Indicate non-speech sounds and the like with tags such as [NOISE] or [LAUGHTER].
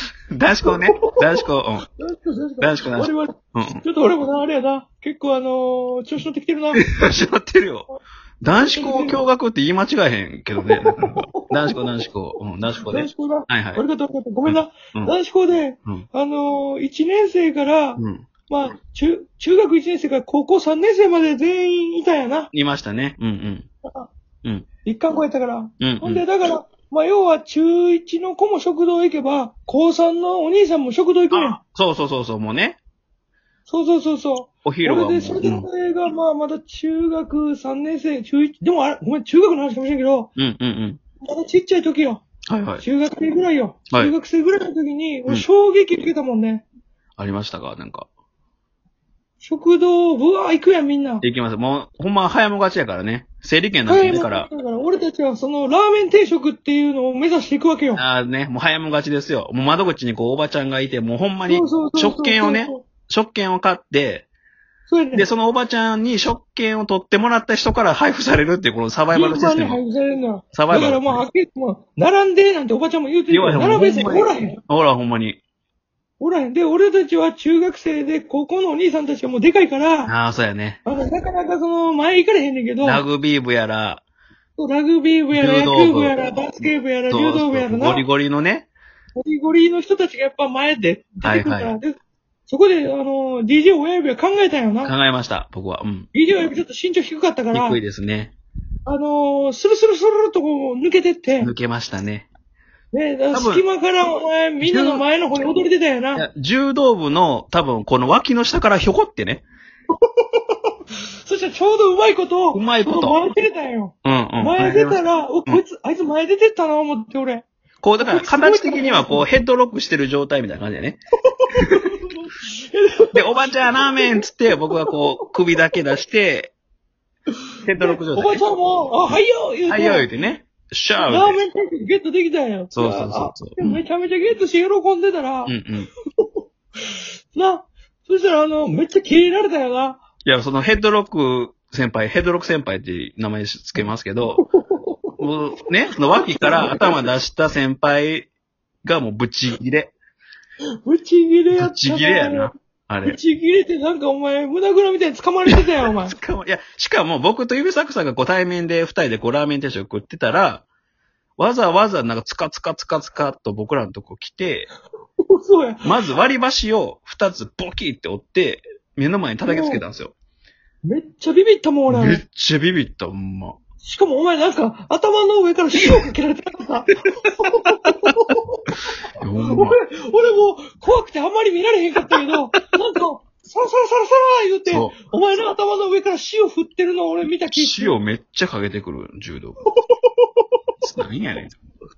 男子校ね。男子校。男子校男子校男子我々うん。うん。ちょっと俺もな、あれやな。結構あのー、調子乗ってきてるな。[LAUGHS] いしまってるよ。男子校共学って言い間違えへんけどね。男子校、男子校。うん、男子校で男。子校だ。はいは悪かった悪かった。ごめんな。うん男子校で、うんあのー、1年生から、い。うん。まあ、中、中学1年生から高校3年生まで全員いたんやな。いましたね。うんうん。一貫校やったから。うん。うん、ほうんで、ん。だから、まあ、要は中1の子も食堂行けば、高3のお兄さんも食堂行くねん。あそうそうそうそう、もうね。そうそうそうそおう。昼はも俺う。うで、それでん俺が、まあ、まだ中学3年生、中1、でもあれ、ごめん、中学の話かもしれんけど、うんうんまだちっちゃい時よ。うん。はいはい。中学生ぐらいよ。はい中学生ぐらいの時に、うん俺衝撃受けたもんね。ありましたかなんか。食堂、うわー行くやんみんな。いきます。もう、ほんま早もがちやからね。整理券なんはてい、だだかからら。。俺たちはそのラーメン定食っていうのを目指していくわけよ。ああね、もう早もがちですよ。もう窓口にこうおばちゃんがいて、もうほんまにそうそうそうそう食券をね。食券を買って、そうや [LAUGHS] ね。で、そのおばちゃんに食券を取ってもらった人から配布されるっていう、このサバイバルシステ頻繁にム。配布されるのよサバイバルだからもう、はっきり言ってもう、並んでなんておばちゃんも言うてるけ言ど、わへんもん並べて、ほんまにおらへん。ほら、ほんまに。おらへん。で、俺たちは中学生で、高校のお兄さんたちはもうでかいから、ああ、そうやね。あの、なかなかその、前行かれへんねんけど、ラグビー部やら、ラグビー部やら、柔道部野球部やら、バスケ部やら、柔道部やらな。ゴリゴリのね。ゴリゴリの人たちがやっぱ前で出てくるから、はいはでそこで、あの、DJ 親指は考えたんよ考な。えました、僕は。うん。 DJ 親指ちょっと身長低かったから、低いですね。あの、スルスルスルっとこう抜けてって、抜けましたね。ね、だから多分隙間からお前、みんなの前の方に踊り出たよいな。や柔道部の、多分、この脇の下からひょこってね。そしたらちょうどうまいことを、うまいことちょうど前出たんよ。うんうん。前出たら、お、こいつ、あいつ前出てったな、思って俺。こう、だから、形的にはこう、ヘッドロックしてる状態みたいな感じだよね。で、おばちゃんラーメンっつって、僕はこう、首だけ出して、ヘッドロック状おば態。ちゃんも、あ、はいよ言うて、はいよ、言うてね。シャー言ラーうてメン定食ゲットできたんよ。そうそうそうそうあでもめちゃめちゃゲットして喜んでたら、うんうん。な、そしたらあの、めっちゃキレられたよな。 [LAUGHS] いや、そのヘッドロック先輩、ヘッドロック先輩って名前つけますけど、もうね、その脇から頭出した先輩がもうブチギレ。ぶち切れやブったチギレやな。。あぶれ。ち切れてなんかお前、胸ぐらみたいに掴まれてたよ、お前 [LAUGHS] し。かも、いや、しかも僕と指作さんがこう対面で二人でこうラーメン定食食ってたら、わざわざなんかつかつかつかつかっと僕らのとこ来て、そうや。まず割り箸を二つボキって折って、目の前に叩きつけたんですよ。めっちゃビビったもん、俺あめれ。っちゃビビった、ほんま。しかもお前なんか、頭の上から塩かけられてたからさ。いやほんま俺、俺も怖くてあんまり見られへんかった [LAUGHS] けど、なんか、サラサラサラサラ言うて、そうお前の頭の上から死を振ってるのを俺見た気する塩めっちゃかけてくる、柔道。何やねん。